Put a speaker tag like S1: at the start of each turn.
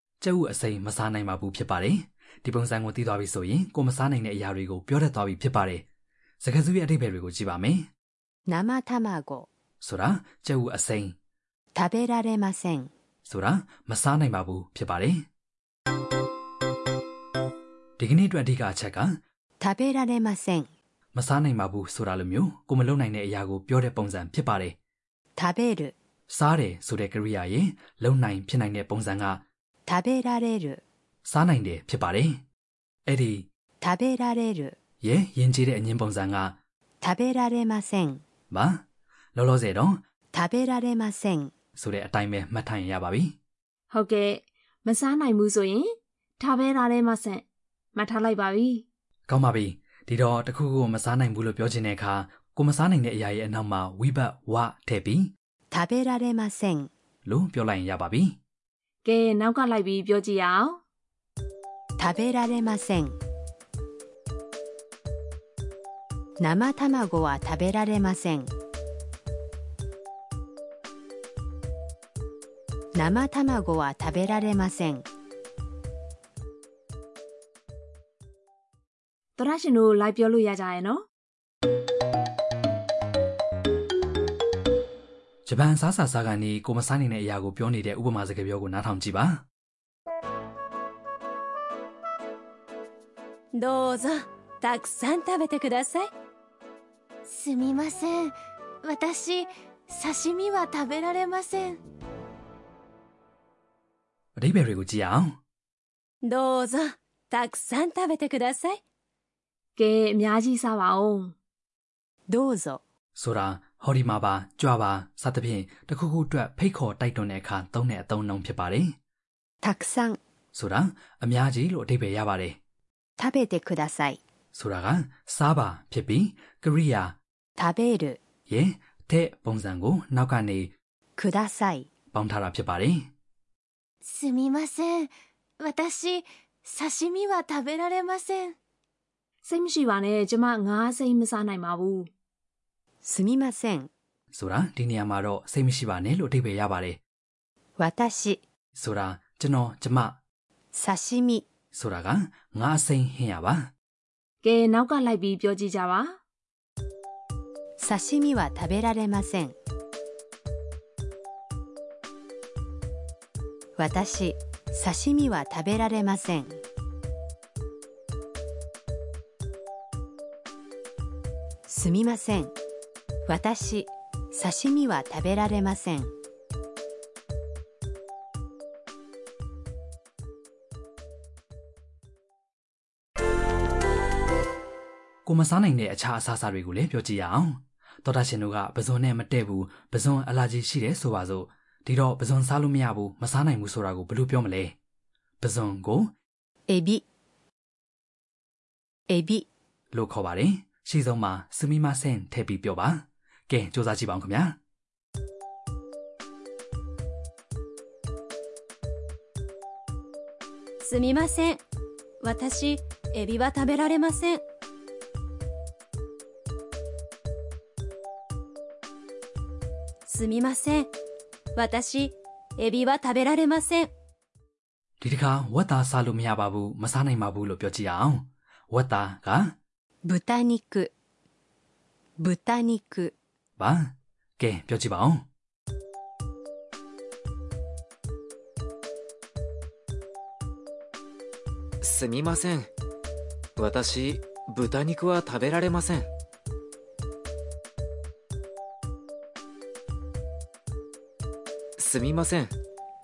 S1: ကျုပ်အစိမ်မစားနိုင်ပါဘူးဖြစ်ပါတယ်ဒီပုံစံကိုသိသွားပြီဆိုရင်ကိုယ်မစားနိုင်တဲ့အရာတွေကိုပြောတတ်သွားပြီဖြစ်ပါတယ်စကားစုရဲ့အထိပ္ပယ်တွေကိုကြည့်ပါမယ်
S2: 生卵
S1: ဆိုတာကျုပ်အစိမ်
S2: 食べられません
S1: ဆိုတာမစားနိုင်ပါဘူးဖြစ်ပါတယ်ဒီကနေ့အတွက်အဓိကအချက်က
S2: 食べられません
S1: မစားနိုင်ပါဘူးဆိုတာလိုမျိုးကိုမလုံနိုင်တဲ့အရာကိုပြောတဲ့ပုံစံဖြစ်ပါတယ်
S2: 食べる
S1: စားတယ်ဆိုတဲ့ကရိယာရင်လုံနိုင်ဖြစ်နိုင်တဲ့ပုံစံက
S2: 食べられる
S1: စားနိုင်တယ်ဖြစ်ပါတယ်အဲ့ဒီ
S2: 食べられる
S1: ရဲ့ယဉ်ကျေးတဲ့အငင်းပုံစံက
S2: 食べられません
S1: မလောလောဆယ်တော့
S2: 食べられません
S1: ဆိုတဲ့အတိုင်းပဲမှတ်ထားရင်ရပါပြီ
S3: ။ဟုတ်ကဲ့။မစားနိုင်ဘူးဆိုရင်ထားပဲထားတယ်မဆန့်။မှတ်ထားလိုက်ပါပြီ
S1: ကောင်းပါပြီဒီတော့တစ်ခုခုကိုမစားနိုင်ဘူးလို့ပြောချင်တဲ့အခါကိုမစားနိုင်တဲ့အရာရဲ့အနောက်မှာဝိဘတ်ဝထည့်ပြီး
S2: 食べられません
S1: လို့ပြောလိုက်ရင်ရပါပြီ
S3: ။ကဲနောက်ကလိုက်ပြီးပြောကြည့်ရအောင်။
S2: 食べられません生卵は食べられません生卵は食べられません
S3: တော်ရရှင်တို့လိုက်ပြောလို့ရကြရဲ့နော်
S1: ဂျပန်စားစာစားကနေကိုမစားနိုင်တဲ့အရာကိုပြောနေတဲ့ဥပမာစကားပြောကိုနားထောင်ကြည့်ပါ
S4: どうぞたくさん食べてください
S5: すみません私刺身は食べられません
S1: အဓိပ္ပာယ်တွေကိုကြည့်အောင်
S4: どうぞたくさん食べてください
S3: ။ကဲအများကြီးစားပါအောင်
S2: どうぞ
S1: ဆိုတာဟော်ဒီမာပါကြွပါစသဖြင့်တစ်ခုခုအတွက်ဖိတ်ခေါ်တိုက်တွန်းတဲ့အခါသုံးတဲ့အသုံးအနှုန်းဖြစ်ပါတယ်
S2: たくさん
S1: ဆိုတာအများကြီးလို့အဓိပ္ပာယ်ရပါတယ်
S2: 食べてください
S1: ဆိုတာကစားပါဖြစ်ပြီးကရိယာ
S2: 食べる
S1: ရဲ့တဲ့ပုံစံကိုနောက်ကနေ
S2: ください
S1: ပေါင်းထားတာဖြစ်ပါတယ်
S5: すみません私刺身は食べられません
S3: ။စိတ်မရှိပါနဲ့ကျမငါးစိတ်မစားနိုင်ပါဘူး
S2: すみません。
S1: ဆိုတာဒီနေရာမှာတော့စိတ်မရှိပါနဲ့လို့အဓိပ္ပာယ်ရပါတယ်
S2: 私、
S1: ဆိုတာကျွန်တော်ကျမ
S2: 刺身、
S1: ဆိုတာကငါအစိမ်းဟင်းရပါ
S3: ကဲနောက်ကလိုက်ပြီးပြောကြည့်ကြပါ
S2: 刺身は食べられません。私、刺身は食べられません。すみません。私、刺身は食べられません。
S1: ကိုမစားနိုင်တဲ့အခြားအစားအစာတွေကိုလည်းပြောကြည့်ရအောင်တော်တာရှင်တို့ကပဇွန်နဲ့မတည့်ဘူးပဇွန်အလာကြီးရှိတယ်ဆိုပါစို့ဒီတော့ပဇွန်စားလို့မရဘူးမစားနိုင်ဘူးဆိုတာကိုဘယ်လိုပြောမလဲပဇွန်ကို
S2: エビ、エビ、
S1: လို့ခေါ်ပါတယ်ရှိဆုံးမှာစမီမာဆန်ထည့်ပြီးပြောပါကဲစူးစမ်းကြည့်ပါအောင်ခင်ဗျာ
S4: すみません私エビは食べられませんすみません私エビは食べられません
S1: ဒီတစ်ခါဝက်သားစားလို့မရပါဘူးမစားနိုင်ပါဘူးလို့ပြောကြည့်ရအောင်ဝက်သားက
S2: 豚肉、豚肉、
S1: ပါကဲပြောကြည့်ပါအောင်
S6: すみません私豚肉は食べられませんすみません